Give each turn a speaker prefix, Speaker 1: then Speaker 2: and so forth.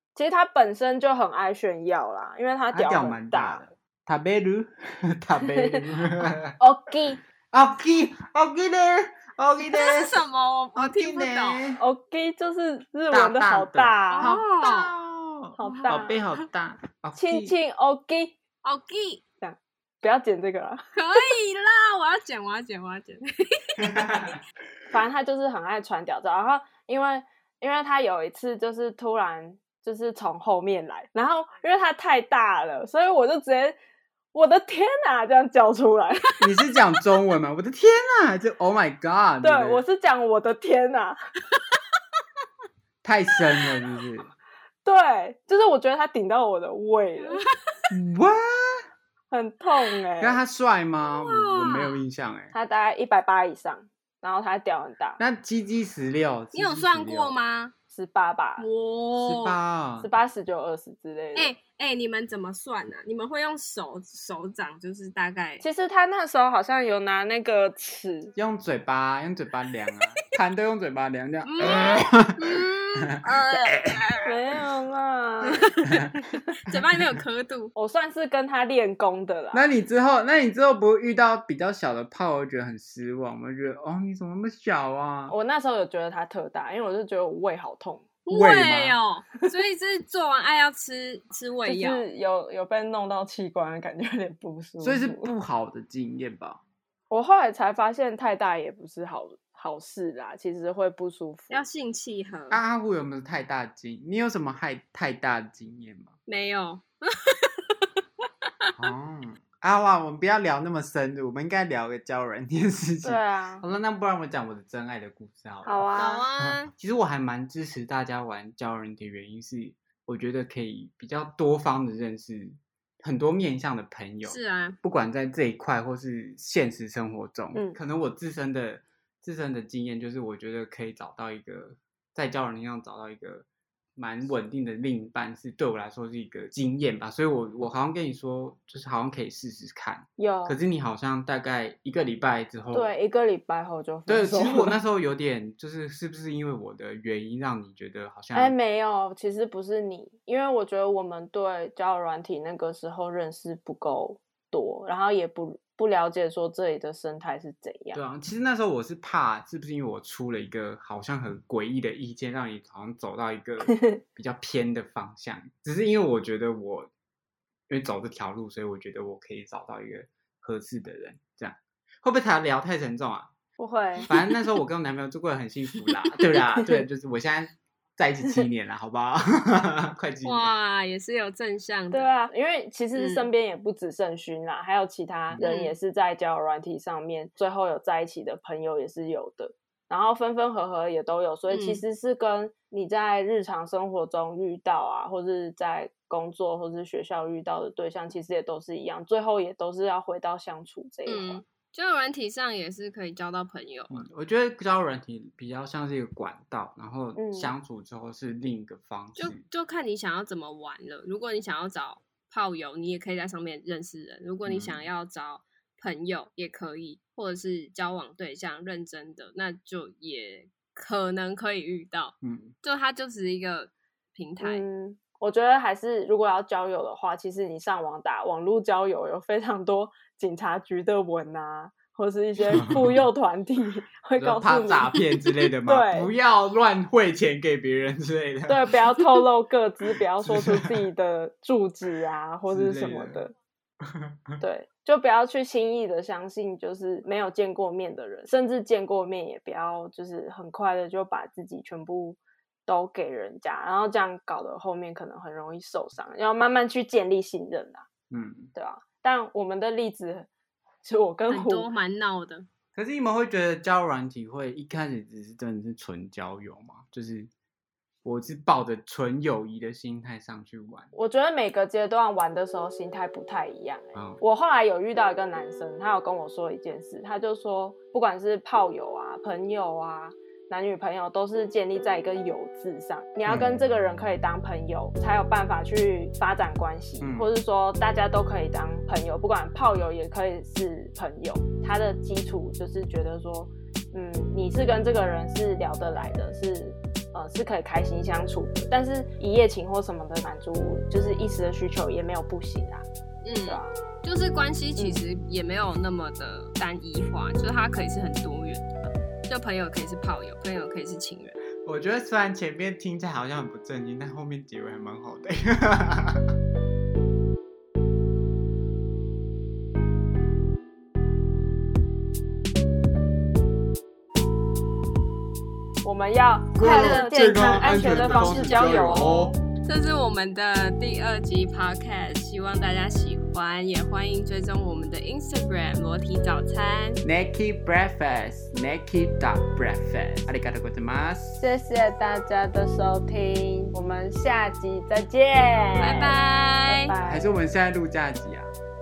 Speaker 1: 其实他本身就很爱炫耀啦，因为他
Speaker 2: 它屌
Speaker 1: 啊很
Speaker 2: 啊蛮大的。塔贝 鲁，塔贝鲁，
Speaker 1: OK
Speaker 2: 奥 基，奥基嘞，奥基 嘞，
Speaker 3: 这是什么？我我
Speaker 2: 奥
Speaker 3: 听不懂。
Speaker 2: 嘞，
Speaker 1: OK 就是日
Speaker 2: 大
Speaker 1: 文的
Speaker 2: 大
Speaker 1: 好大
Speaker 3: 的
Speaker 1: 啊，
Speaker 3: 哦
Speaker 2: 好大哦，
Speaker 1: 好
Speaker 2: 宝
Speaker 1: 大，
Speaker 2: 贝好大，奥
Speaker 1: 亲
Speaker 2: 基
Speaker 1: 亲 OK，
Speaker 3: OK，
Speaker 1: 不要剪这个啦。
Speaker 3: 可以啦，我要剪，我要剪，我要 剪。
Speaker 1: 反正他就是很爱传屌照，然后因为因为他有一次就是突然就是从后面来，然后因为他太大了，所以我就直接我的天哪、这样叫出来，
Speaker 2: 你是讲中文吗？我的天啊，这 Oh my God！
Speaker 1: 对
Speaker 2: 不
Speaker 1: 我是讲我的天哪、
Speaker 2: 太深了，是不是？
Speaker 1: 对，就是我觉得他顶到我的胃了，
Speaker 2: 哇！
Speaker 1: 很痛哎、
Speaker 2: 那他帅吗？我我没有印象哎。
Speaker 1: 他大概一百八以上，然后他屌很大，
Speaker 2: 那鸡鸡十六，
Speaker 3: 你有算过？吗？
Speaker 1: 十八吧，
Speaker 2: 十
Speaker 3: 哇！
Speaker 2: 八哦
Speaker 1: 十，八、十九、二十之类的。
Speaker 3: 哎哎、你们怎么算呢、你们会用手手掌，就是大 概
Speaker 1: 其实他那时候好像有拿那个尺，
Speaker 2: 用嘴巴，用嘴巴量啊，盘都用嘴巴量，这样
Speaker 3: 嗯呃，
Speaker 1: 没有啦，
Speaker 3: 嘴巴里面有刻度。
Speaker 1: 我算是跟他练功的啦。
Speaker 2: 那你之后，那你之后不会遇到比较小的泡，我觉得很失望吗？觉得哦，你怎么那么小啊？
Speaker 1: 我那时候有觉得他特大，因为我就觉得我胃好痛，
Speaker 2: 胃吗
Speaker 3: 胃哦，所以是做完爱要吃吃
Speaker 1: 就
Speaker 3: 胃药，
Speaker 1: 是有有被弄到器官，感觉有点不舒服。
Speaker 2: 所以是不好的经验吧？
Speaker 1: 我后来才发现，太大也不是好好事啦，其实会不舒服。
Speaker 3: 要性契合。
Speaker 2: 啊阿虎有没有太大经？你有什么害太大的经验吗？
Speaker 3: 没有，
Speaker 2: 哦，啊哇，我们不要聊那么深入，我们应该聊个交友软件的事情。
Speaker 1: 对啊
Speaker 2: 好，了，那不然我讲我的真爱的故事好了。嗯
Speaker 1: 好
Speaker 3: 好
Speaker 1: 啊，
Speaker 3: 啊，
Speaker 2: 其实我还蛮支持大家玩交友软体的原因是，我觉得可以比较多方的认识很多面向的朋友。
Speaker 3: 是啊，
Speaker 2: 不管在这一块或是现实生活中，
Speaker 1: 嗯
Speaker 2: 可能我自身的自身的经验就是，我觉得可以找到一个在交友软件上找到一个蛮稳定的另一半，是对我来说是一个经验吧。所以我我好像跟你说，就是好像可以试试看，
Speaker 1: 有
Speaker 2: 可是你好像大概一个礼拜之后，
Speaker 1: 哦对一个礼拜后就
Speaker 2: 对，
Speaker 1: 分手
Speaker 2: 其实我
Speaker 1: 了
Speaker 2: 那时候有点就是是不是因为我的原因让你觉得好像
Speaker 1: 哎，没有，其实不是你，因为我觉得我们对交友软体那个时候认识不够多，然后也不不了解说这里的生态是怎样
Speaker 2: 对。啊，其实那时候我是怕是不是因为我出了一个好像很诡异的意见，让你好像走到一 个比较偏的方向。只是因为我觉得我因为走这条路，所以我觉得我可以找到一个合适的人，这样会不会太聊太沉重啊？
Speaker 1: 不会，
Speaker 2: 反正那时候我跟我男朋友就过得很幸福啦，对啦， 对，就是我现在在一起七年了，好不好？ 快七年。
Speaker 3: 哇，也是有正向的。
Speaker 1: 对啊，因为其实
Speaker 3: 嗯
Speaker 1: 身边也不止盛勋啦，还有其他人也
Speaker 3: 嗯
Speaker 1: 是在交友软体上面，最后有在一起的朋友也是有的，然后分分合合也都有，所以其
Speaker 3: 嗯
Speaker 1: 实是跟你在日常生活中遇到啊，或是在工作或是学校遇到的对象，其实也都是一样，最后也都是要回到相处这一块。
Speaker 3: 嗯，就软体上也是可以交到朋友啊。
Speaker 2: 嗯，我觉得交友软体比较像是一个管道，然后
Speaker 1: 嗯
Speaker 2: 相处之后是另一个方式。
Speaker 3: 就就看你想要怎么玩了。如果你想要找炮友，你也可以在上面认识人。如果你想
Speaker 4: 嗯
Speaker 3: 要找朋友，也可以，或者是交往对象，认真的，那就也可能可以遇到。
Speaker 2: 嗯，
Speaker 3: 就它就只是一个平台，
Speaker 1: 嗯，我觉得还是如果要交友的话，其实你上网打网络交友，有非常多警察局的文啊，或是一些 妇幼团体会
Speaker 2: 就
Speaker 1: 告
Speaker 2: 怕
Speaker 1: 诉你，
Speaker 2: 诈骗之类 的嘛，
Speaker 1: 对
Speaker 2: 不要乱汇钱给别人之类的。
Speaker 1: 对，不要透露各自，不要说出自己的住址 啊，或
Speaker 2: 之
Speaker 1: 是什
Speaker 2: 类
Speaker 1: 么
Speaker 2: 的
Speaker 1: 的。 对，就不要去轻易的相信，就是没有见过面的人，甚至见过面也不要，就是很快的就把自己全部都给人家，然后这样搞得后面可能很容易受伤，要慢慢去建立信任啊，
Speaker 2: 嗯，
Speaker 1: 对吧、但我们的例子 是我跟
Speaker 3: 很
Speaker 1: 胡
Speaker 3: 多蛮闹的。
Speaker 2: 可是你们会觉得交友软体会一开始只是真的是纯交友吗？就是我是抱着纯友谊的心态上去玩。
Speaker 1: 我觉得每个阶段玩的时候心态不太一样、欸。
Speaker 2: 嗯
Speaker 1: 我后来有遇到一个男生，他有跟我说一件事，他就说，不管是炮友啊、朋友啊、男女朋友，都是建立在一个友字上。你要跟这个人可以当朋友，才有办法去发展关系，
Speaker 2: 嗯
Speaker 1: 或是说大家都可以当朋友，不管炮友也可以是朋友。他的基础就是觉得说，嗯，你是跟这个人是聊得来的，是呃是可以开心相处的，但是一夜情或什么的满足就是一时的需求也没有不行啊，对
Speaker 3: 嗯
Speaker 1: 吧，、
Speaker 3: 就是关系其实也没有那么的单一化，就是它可以是很多元的，就朋友可以是炮友，朋友可以是情人。
Speaker 2: 我觉得虽然前面听起来好像很不正经，但后面结尾还蛮 好的。
Speaker 1: 我们要快乐、健康、安全的方式交友哦。。
Speaker 3: 这是我们的第二集 podcast，希望大家喜欢，也欢迎追踪我们的 Instagram 裸体早餐。
Speaker 2: Naked breakfast, naked dot breakfast。ありがとうございます。
Speaker 1: 谢谢大家的收听，我们下集再见，
Speaker 3: 拜拜
Speaker 1: 拜。拜。
Speaker 2: 还是我们现在录下集啊？